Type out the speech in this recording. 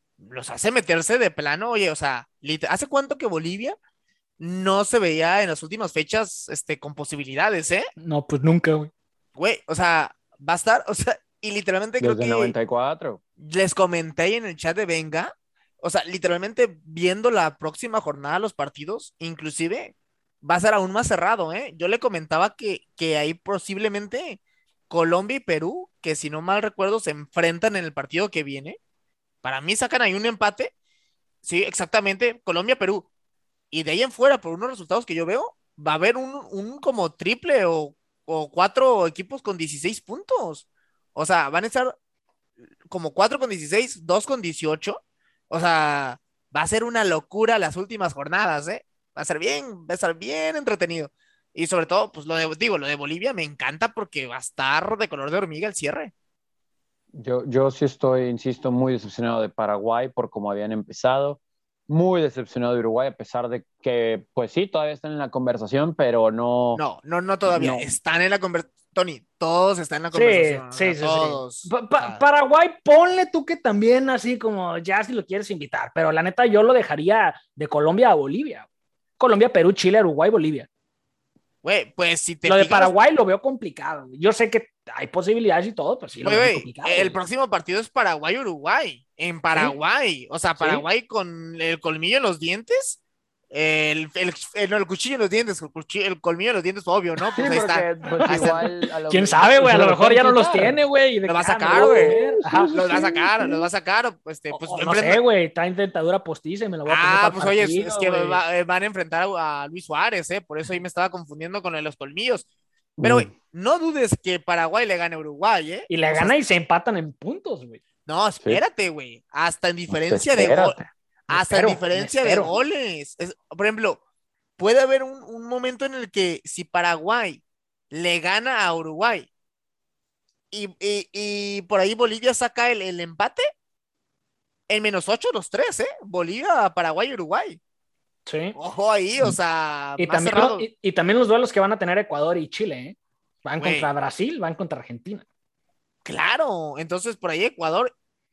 los hace meterse de plano, oye, o sea, ¿hace cuánto que Bolivia no se veía en las últimas fechas este, con posibilidades, ¿eh? No, pues nunca, güey. Güey, o sea, va a estar, o sea, y literalmente creo que 94. les comenté ahí en el chat de Venga, o sea, literalmente viendo la próxima jornada los partidos, inclusive va a ser aún más cerrado, ¿eh? Yo le comentaba que, que ahí posiblemente Colombia y Perú, que si no mal recuerdo, se enfrentan en el partido que viene. Para mí sacan ahí un empate. Sí, exactamente, Colombia-Perú. Y de ahí en fuera, por unos resultados que yo veo, va a haber un, un como triple o, o cuatro equipos con 16 puntos. O sea, van a estar como 4 con 16, 2 con 18. O sea, va a ser una locura las últimas jornadas, ¿eh? Va a ser bien, va a estar bien entretenido. Y sobre todo, pues lo de, digo, lo de Bolivia me encanta porque va a estar de color de hormiga el cierre. Yo, yo sí estoy, insisto, muy decepcionado de Paraguay por cómo habían empezado. Muy decepcionado de Uruguay, a pesar de que, pues sí, todavía están en la conversación, pero no. No, no, no todavía. No. Están en la conversación. Tony, todos están en la Sí, conversación. sí, sí, sí. todos. Pa- pa- O sea, Paraguay, ponle tú que también así como ya si lo quieres invitar, pero la neta yo lo dejaría de Colombia a Bolivia. Colombia, Perú, Chile, Uruguay, Bolivia. Güey, pues si te Lo de fijas- Paraguay lo veo complicado. Yo sé que hay posibilidades y todo, pues sí lo el próximo partido es Paraguay-Uruguay. En Paraguay. O sea, Sí. Paraguay con el colmillo en los dientes. El, el, el- no, el cuchillo en los dientes. El, cuchillo- el colmillo en los dientes, obvio, ¿no? Sí, Pues ahí está. porque, pues, Ahí está. igual a lo ¿Quién mejor sabe, güey? A lo mejor ya no los tiene, güey. Lo va a sacar, güey. Los va a sacar, los va a sacar. Este, pues, O- no enfrenta- sé, güey. Está en dentadura postiza y me lo voy a poner Ah, pues oye, es, que va- eh, van a enfrentar a, a Luis Suárez, ¿eh? Por eso ahí me estaba confundiendo con los colmillos. Pero, güey, no dudes que Paraguay le gane a Uruguay, ¿eh? Y le O sea, gana y se empatan en puntos, güey. No, espérate, güey. Hasta en diferencia de Espérate. go- hasta espero, en diferencia de goles. Es- por ejemplo, puede haber un, un momento en el que si Paraguay le gana a Uruguay y, y- y por ahí Bolivia saca el, el empate. En menos 8 los tres, ¿eh? Bolivia, Paraguay y Uruguay. Sí. Ojo ahí, o sea, Y también, cerrado. y, y también los duelos que van a tener Ecuador y Chile, ¿eh? Van contra Brasil, van contra Argentina. Claro, entonces por ahí Ecuador,